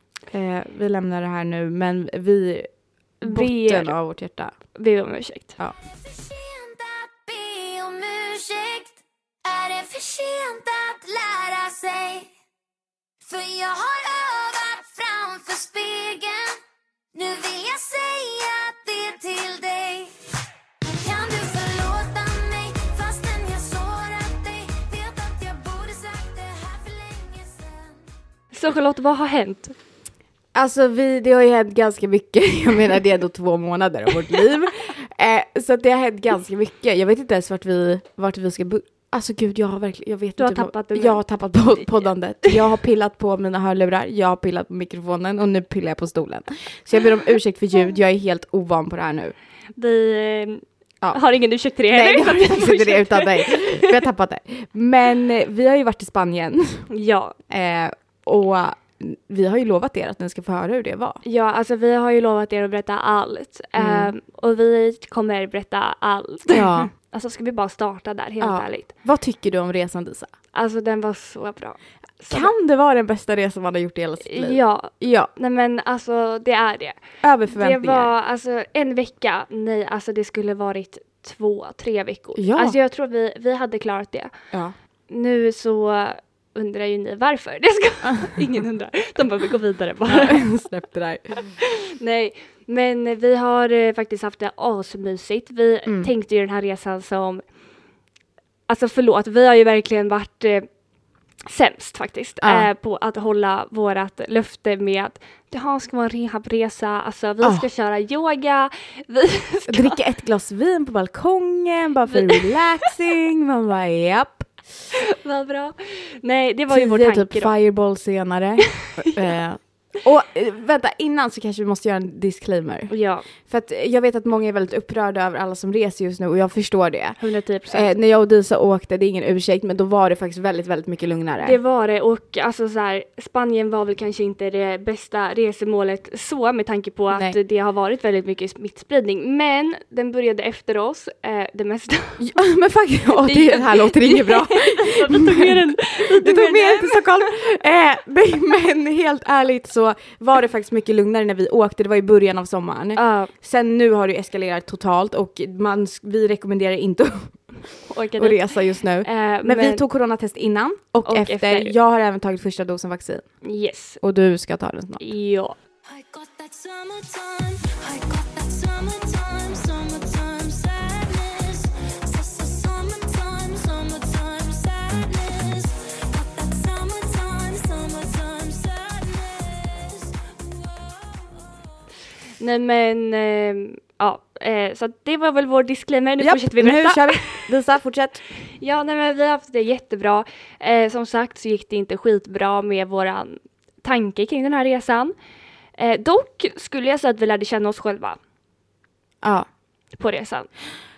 Eh, vi lämnar det här nu, men vi... Botten Ber, av vårt hjärta. ber om ursäkt. Är det för sent att be om ursäkt? Är det för sent att lära sig? För jag har övat framför spegeln Nu vill jag säga det till dig Kan du förlåta mig fastän jag sårat dig? Vet att jag borde sagt det här för länge sen Så Charlotte, vad har hänt? Alltså vi, det har ju hänt ganska mycket. Jag menar det är då två månader av vårt liv. Eh, så att det har hänt ganska mycket. Jag vet inte ens vart vi, vart vi ska börja. Alltså gud, jag har verkligen, jag vet Du har inte. hur må- tappat det nu. Jag har tappat pod- poddandet. Jag har pillat på mina hörlurar, jag har pillat på mikrofonen och nu pillar jag på stolen. Så jag ber om ursäkt för ljud, jag är helt ovan på det här nu. Vi eh, Ja. har ingen ursäkt till det Nej, heller. jag har faktiskt inte det utan dig. Vi har tappat det. Men eh, vi har ju varit i Spanien Ja, eh, och vi har ju lovat er att ni ska få höra hur det var. ja, alltså vi har ju lovat er att berätta allt Mm. Ehm, och vi kommer berätta allt. Ja. Alltså ska vi bara starta där helt Ja. ärligt. Vad tycker du om resan Disa? Alltså den var så bra. Så Kan det vara den bästa resan man har gjort i hela sitt liv? Ja, Ja, nej men alltså det är det. över Det förväntningar. var alltså en vecka, nej alltså det skulle varit två, tre veckor. Ja. Alltså jag tror vi, vi hade klarat det. Ja. Nu så undrar ju ni varför. Det ska ingen undra. De bara vi går vidare bara. Släpp det där. Nej, men vi har eh, faktiskt haft det asmysigt. Vi Mm. tänkte ju den här resan som... Alltså förlåt, vi har ju verkligen varit eh, sämst faktiskt Ja. eh, på att hålla vårat löfte med att det här ska vara en rehabresa, alltså vi Ja. ska köra yoga, vi ska... Dricka ett glas vin på balkongen bara för relaxing. Man bara japp. Vad bra. Nej, det var ju vår Tio tanke typ då. fireball senare. eh, och eh, vänta, innan så kanske vi måste göra en disclaimer. Ja, För att eh, jag vet att många är väldigt upprörda över alla som reser just nu och jag förstår det. 110 procent. Eh, när jag och Disa åkte, det är ingen ursäkt, men då var det faktiskt väldigt, väldigt mycket lugnare. Det var det och alltså så här, Spanien var väl kanske inte det bästa resemålet så med tanke på att Nej. det har varit väldigt mycket smittspridning. Men den började efter oss, eh, det mesta. Ja, men faktiskt, ja, det, det här låter inget bra. Stockholm. Vi tog med den. Du tog med er den. till Stockholm. Eh, nej, men helt ärligt så var det faktiskt mycket lugnare när vi åkte. Det var i början av sommaren. Ja, Sen nu har det ju eskalerat totalt och man, vi rekommenderar inte att åka dit. resa just nu. Eh, Men, vi tog coronatest innan och, Och efter. efter. Jag har även tagit första dosen vaccin Yes. och du ska ta den snart. Ja. I got that summertime, I got that summertime, summertime sadness. Summertime, summertime sadness. Got that summertime, summertime sadness. Nej men, ehm, ja. eh, så att det var väl vår disclaimer. Nu Japp, fortsätter vi nu berätta. kör vi. Lisa, fortsätt. Ja, nej, men vi har haft det jättebra. Eh, som sagt så gick det inte skitbra med våran tanke kring den här resan. Eh, dock skulle jag säga att vi lärde känna oss själva Ja. på resan.